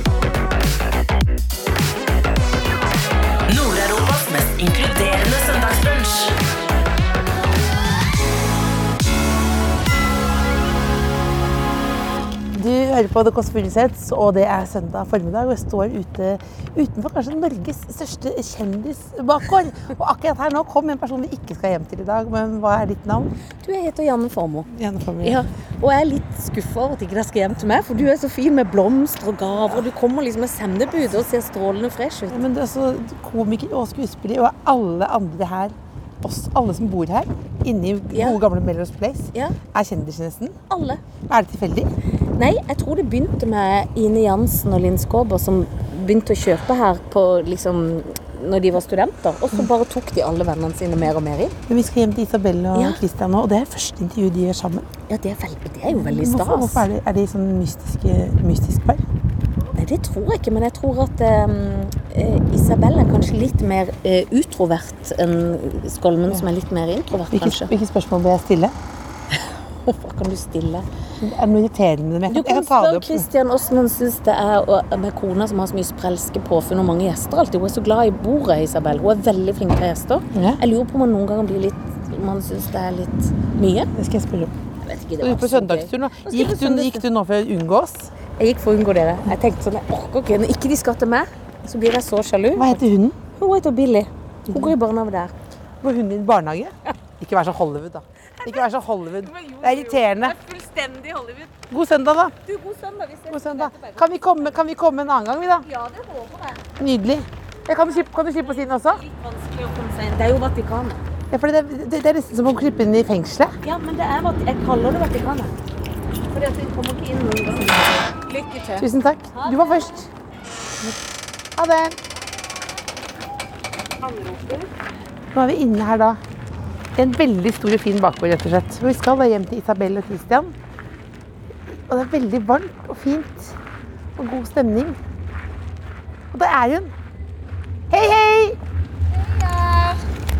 Nord-Europas mest inkluderende søndagsbrunsch. Du hører på The Kåss Furuseths, og det er søndag formiddag. Og jeg står ute utenfor kanskje Norges største kjendisbakgård. Og akkurat her nå kom en person vi ikke skal hjem til i dag, men hva er ditt navn? Du, jeg heter Janne Formoe. Janne Familie. Ja, og jeg er litt skuffa over at ikke dere skal hjem til meg, for du er så fin med blomster og gaver. og Du kommer liksom med sendebud og ser strålende fresh ut. Men du er også komiker og skuespiller, og alle andre her, oss alle som bor her, inne i Ja. gode gamle Melrose Place, Ja. er kjendiser nesten. Alle. Er det tilfeldig? Nei, jeg tror det begynte med Ine Jansen og Linn Skåber som begynte å kjøpe her på liksom når de var studenter, og så bare tok de alle vennene sine mer og mer inn. Men vi skal hjem til Isabel og Ja. Christian nå, og det er første intervju de gjør sammen. Ja, det er, veldig, det er jo veldig stas. Hvorfor, hvorfor er de, er de sånn mystiske, mystisk par? Nei, det tror jeg ikke, men jeg tror at eh, eh, Isabel er kanskje litt mer eh, utrovert enn Skolmen, som er litt mer introvert, Hvilke, kanskje. hvilke spørsmål bør jeg stille? Hvorfor kan du stille? Er det noe irriterende med det? Du Jeg kan kan ta det spørre opp. Kristian hvordan han syns det er å- med kona som har så mye sprelske påfunn og mange gjester alltid. Hun er så glad i bordet, Isabel. Hun er veldig flink til gjester. Ja. Jeg lurer på om han noen ganger blir litt om han syns det er litt mye. Det skal jeg spørre om. Jeg vet ikke, det Du er var på så gøy. søndagstur nå. skal jeg Gikk på du, søndagstur. gikk du nå for å unngå oss? Jeg gikk for å unngå dere. Jeg tenkte sånn, jeg orker ikke. Når ikke de skal til meg, så blir jeg så sjalu. Hva heter hunden? Hun heter Billy. Hun går i barnehage der. Går hunden din i barnehage? Ikke vær så Hollywood, da. Ikke vær så Hollywood. Det er irriterende. Fullstendig Hollywood. God søndag, da. Du, god søndag. Vi ses God søndag. Kan vi komme, kan vi komme en annen gang, vi, da? Ja, det håper jeg. Nydelig. Jeg kan, du slippe- kan du slippe oss inn også? Litt vanskelig å komme seg inn. Det er jo Vatikanet. Ja, for det, det, det er nesten som å klippe inn i fengselet. Ja, men det er Vat- jeg kaller det Vatikanet. Fordi at vi kommer ikke inn noen gang. Lykke til. Tusen takk. Du var først. Ha det. Nå er vi inne her da. I en veldig stor og fin bakgård, rett og slett. Vi skal da hjem til Isabel og Christian. Og det er veldig varmt og fint. Og god stemning. Og der er hun. Hei, hei!